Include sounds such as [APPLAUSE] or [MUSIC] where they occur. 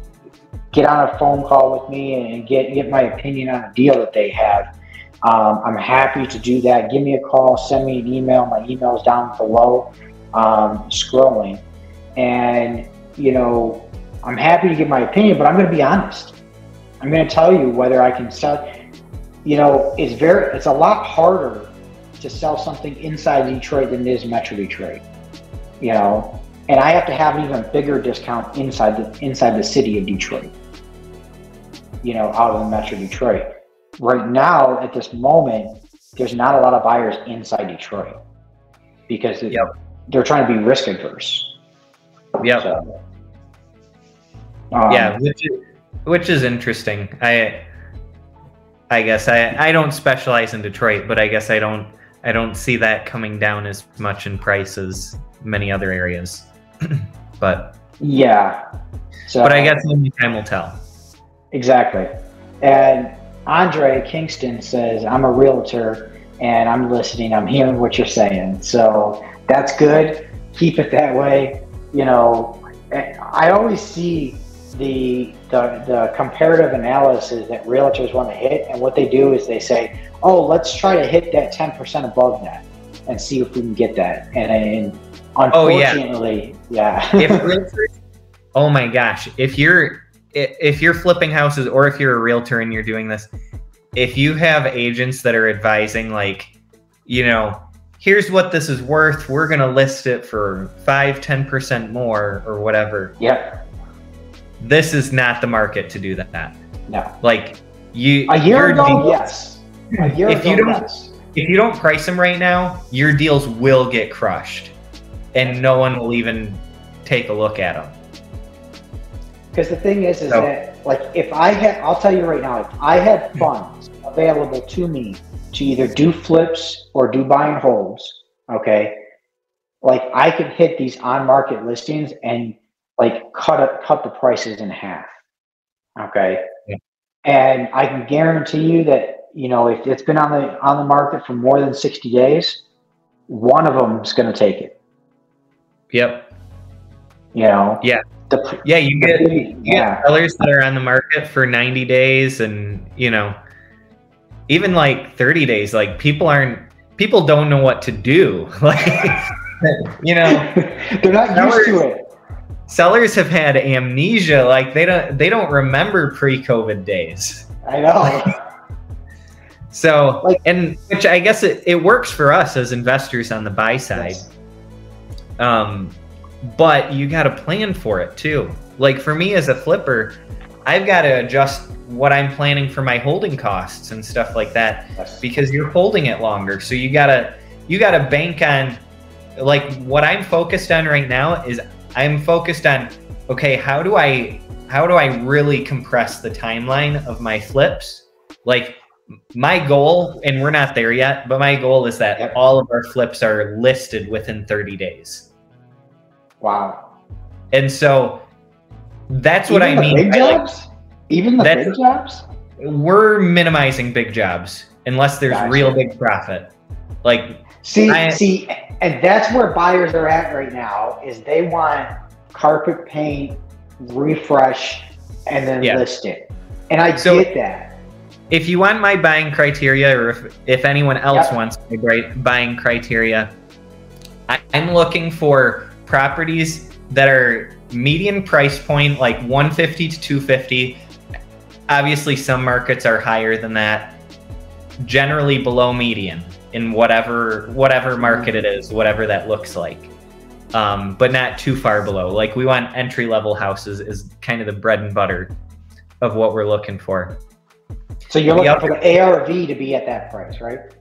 get on a phone call with me and get, get my opinion on a deal that they have, um, I'm happy to do that. Give me a call, send me an email. My email is down below, um, scrolling. And, you know, I'm happy to give my opinion, but I'm going to be honest. I'm going to tell you whether I can sell. You know, it's very, it's a lot harder to sell something inside Detroit than it is Metro Detroit. You know, and I have to have an even bigger discount inside the inside the city of Detroit. You know, out of the Metro Detroit right now at this moment, there's not a lot of buyers inside Detroit because yep. they're trying to be risk adverse. Yeah. So, um, yeah, which is, which is interesting. I I guess I I don't specialize in Detroit, but I guess I don't I don't see that coming down as much in price as many other areas. [CLEARS THROAT] but yeah. So, but I guess only time will tell. Exactly. And Andre Kingston says, I'm a realtor and I'm listening. I'm hearing what you're saying. So that's good. Keep it that way. You know, I always see the, the the comparative analysis that realtors want to hit, and what they do is they say, "Oh, let's try to hit that ten percent above that, and see if we can get that." And, and unfortunately, oh, yeah. yeah. if realtors, oh my gosh, if you're if you're flipping houses or if you're a realtor and you're doing this, if you have agents that are advising like, you know, here's what this is worth, we're gonna list it for five, ten percent more or whatever. Yeah this is not the market to do that. No. Like you a year ago, yes. A year if ago, you don't yes. if you don't price them right now, your deals will get crushed, and no one will even take a look at them. Because the thing is, is so, that like if I had, I'll tell you right now, if I had hmm. funds available to me to either do flips or do buy and holds, okay, like I could hit these on market listings and like cut it, cut the prices in half. Okay. Yeah. And I can guarantee you that, you know, if it's been on the on the market for more than 60 days, one of them is going to take it. Yep. You know. Yeah. The, yeah, you get, you yeah. get sellers that are on the market for 90 days and, you know, even like 30 days like people aren't people don't know what to do. [LAUGHS] Like [LAUGHS] you know, they're not sellers, used to it sellers have had amnesia like they don't they don't remember pre-covid days. I know. [LAUGHS] So like, and which i guess it, it works for us as investors on the buy side. Yes. um but you got to plan for it too. Like for me as a flipper i've got to adjust what i'm planning for my holding costs and stuff like that yes. because you're holding it longer. So you gotta you gotta bank on like what i'm focused on right now is I'm focused on okay, how do I how do I really compress the timeline of my flips? Like my goal, and we're not there yet, but my goal is that all of our flips are listed within 30 days. Wow. And so that's Even what I mean. Big jobs? Like, Even the big jobs? We're minimizing big jobs unless there's gotcha. real big profit. Like see, I, see, and that's where buyers are at right now is they want carpet paint refresh and then yeah. list it and i so get that. if you want my buying criteria or if, if anyone else yep. wants my buying criteria I, i'm looking for properties that are median price point like 150 to 250 obviously some markets are higher than that. Generally below median in whatever whatever market it is, whatever that looks like. Um, but not too far below. Like we want entry level houses is kind of the bread and butter of what we're looking for. So you're looking upper, for the ARV to be at that price, right?